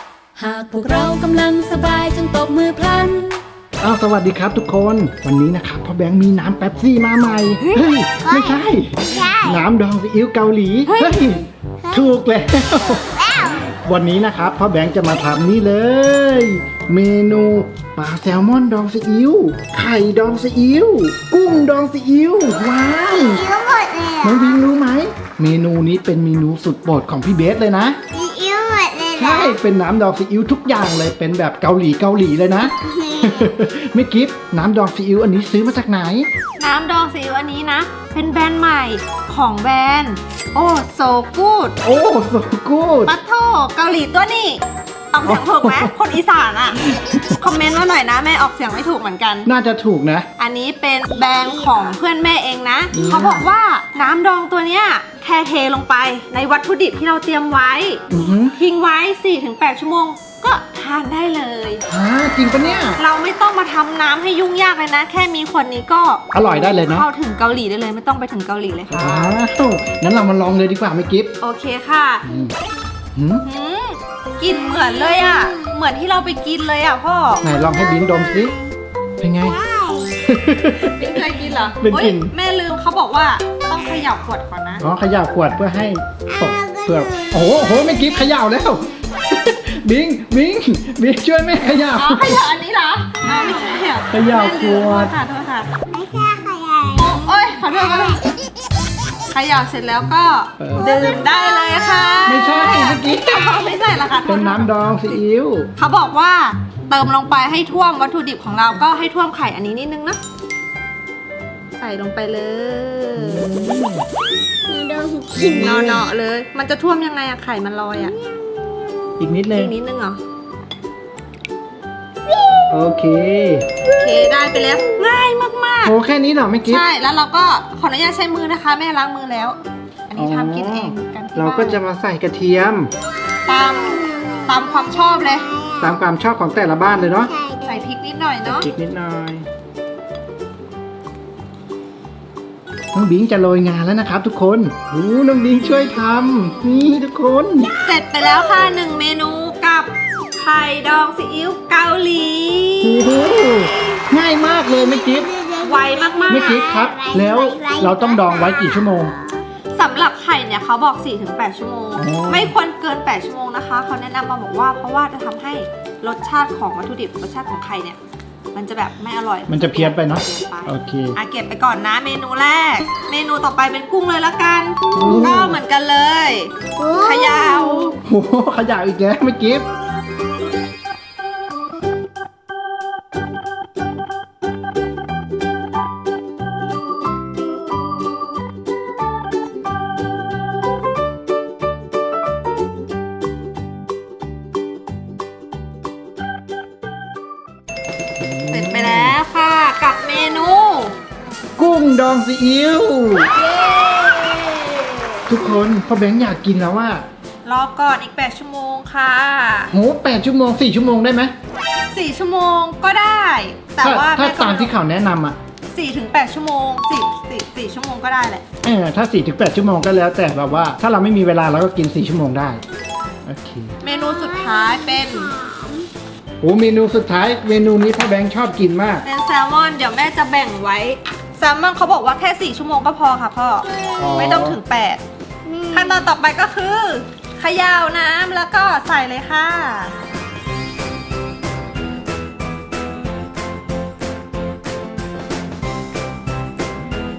หากพวกเรากำลังสบายจงตบมือพลัน อ้าวสวัสดีครับทุกคนวันนี้นะครับพ่อแบงค์มีน้ำแป๊บซี่มาใหม่เฮ้ยไม่ใช่ ใช่ น้ำดองซีอิ๊วเกาหลีเฮ้ยถูกแล้ววันนี้นะครับพ่อแบงค์จะมาทำนี่เลย เมนูปลาแซลมอนดองซีอิ๊วไข่ดองซีอิ๊วกุ้งดองซีอิ๊วว้าวอิ้วหมดเลยเหรน้อองพิงรู้ไหม เมนูนี้เป็นเมนูสุดโปรดของพี่เบสเลยนะมีอิ้วหมดเลยเหรอใช่ เป็นน้ำดองซีอิ๊วทุกอย่างเลย เป็นแบบเกาหลีเกาหลีเลยนะ ไม่กิฟน้ำดองซีอิ๊วอันนี้ซื้อมาจากไหน น้ำดองซีอิ๊วอันนี้นะ เป็นแบรนด์ใหม่ของแบรนด์โอ้โซกูดโอ้สุดกูด ปัทโทเกาหลีตัวนี้ออกเสียงถูกไหมคนอีสานอะคอมเมนต์มาหน่อยนะแม่ออกเสียงไม่ถูกเหมือนกัน น่าจะถูกนะ อันนี้เป็นแบรนด์ของเพื่อนแม่เองนะ เขาบอกว่าน้ำดองตัวเนี้ย แค่เทลงไปในวัตถุดิบที่เราเตรียมไว้ อือหือทิ้งไว้ 4-8 ชั่วโมง ก็ทานได้เลย ฮะจริงปะเนี่ย เราไม่ต้องมาทำน้ำให้ยุ่งยากเลยนะ แค่มีขวดนี้ก็อร่อยได้เลยเนาะเข้าถึงเกาหลีได้เลย ไม่ต้องไปถึงเกาหลีเลยค่ะอ้าวงั้นเรามาลองเลยดีกว่าไม่กิฟโอเคค่ะอืมหืมหืมกลิ่นเหมือนเลยอะ เหมือนที่เราไปกินเลยอะพ่อไหนลองให้บิงดมสิเป็นไงเป็นเคยกินเหรอเป็นกลิ่น โอ๊ยแม่ลืมเขาบอกว่า ต้องเขย่าขวดก่อนนะ อ๋อเขย่าขวดเพื่อให้ตกเปลือกโอ้โหโอ้โหไม่กิฟเขย่าแล้ว บิงบิงบิงช่วยแม่เขย่า อ๋อเขย่าอันนี้เหรออ๋อไม่ใช่อะเขย่าแม่ลืมขวดโทษค่ะโทษค่ะไม่ใช่ขยายโอ้ยขอโทษขอโทษเขย่าเสร็จแล้วก็ดื่มได้เลยค่ะไม่ใช่เมื่อกี้ไม่ใช่ละค่ะโทษ เป็นน้ำดองซีอิ๊วเขาบอกว่าเติมลงไปให้ท่วมวัตถุดิบของเราก็ให้ท่วมไข่อันนี้นิดนึงนะใส่ลงไปเลยหนูโดนกินเนาะๆเลย มันจะท่วมยังไงอะไข่มันลอยอะอีกนิดนึอีงกนิดนึงเหรอ โอเค โอเคได้ไปแล้ว ง่ายมากโอ้แค่นี้เหรอไม่ๆกิฟใช่ แล้วเราก็ขออนุญาตใช้มือนะคะ แม่ล้างมือแล้ว อันนี้ทำกินเองกันที่เราก็จะบ้นมาใส่กระเทียม ตามตามความชอบเลย ตามความชอบของแต่ละบ้านเลยเนาะ ใส่พริกนิดหน่อยเนาะ อีกนิดหน่อย น้องบิงจะโรยงานแล้วนะครับ ทุกคนโอ้น้องบิงช่วยทำนี่ทุกคน เสร็จไปแล้วค่ะหนึ่งเมนูกับไข่ดองซีอิ๊วเกาหลีโอ้โหง่ายมากเลยไม่กิฟไวมากๆไม่กิฟครับ แล้วเราต้องดองไว้กี่ชั่วโมงสำหรับไข่เนี่ยเขาบอก 4-8 ชั่วโมงอ๋อไม่ควรเกิน 8 ชั่วโมงนะคะ เขาแนะนำมาบอกว่าเพราะว่าจะทำให้รสชาติของวัตถุดิบรสชาติของไข่เนี่ย มันจะแบบไม่อร่อยมันจะเพี้ยนไปเนาะเพี้ยนไปโอเค อะเก็บไปก่อนนะเมนูแรก เมนูต่อไปเป็นกุ้งเลยละกันโอ้ก็เหมือนกันเลยเขยาวโอ้โหขยะอีกแล้วไม่กิฟ ดองซีอิ๊วทุกคนพ่อแบงค์อยากกินแล้วว่ารอก่อนอีก 8 ชั่วโมงค่ะโหแปดชั่วโมงสี่ชั่วโมงได้ไหม4ชั่วโมงก็ได้ แต่ถ้าว่าถ้าแก็ตามที่เขาแนะนำอะ4ถึง8ชั่วโมง4 4 4ชั่วโมงก็ได้แหละ เออถ้า4ี่ถึงแชั่วโมงก็แล้วแต่แบบว่า ถ้าเราไม่มีเวลาเราก็กิน4ชั่วโมงได้โอเคเมนูสุดท้ายเป็นโอ้เมนูสุดท้ายเมนูนี้พ่อแบงค์ชอบกินมาก เป็นแซลมอนเดี๋ยวแม่จะแบ่งไว้ แซลมอนเขาบอกว่าแค่ 4 ชั่วโมงก็พอค่ะพ่อออไม่ต้องถึง 8 ขั้นตอนต่อไปก็คือเขย่าน้ำแล้วก็ใส่เลยค่ะ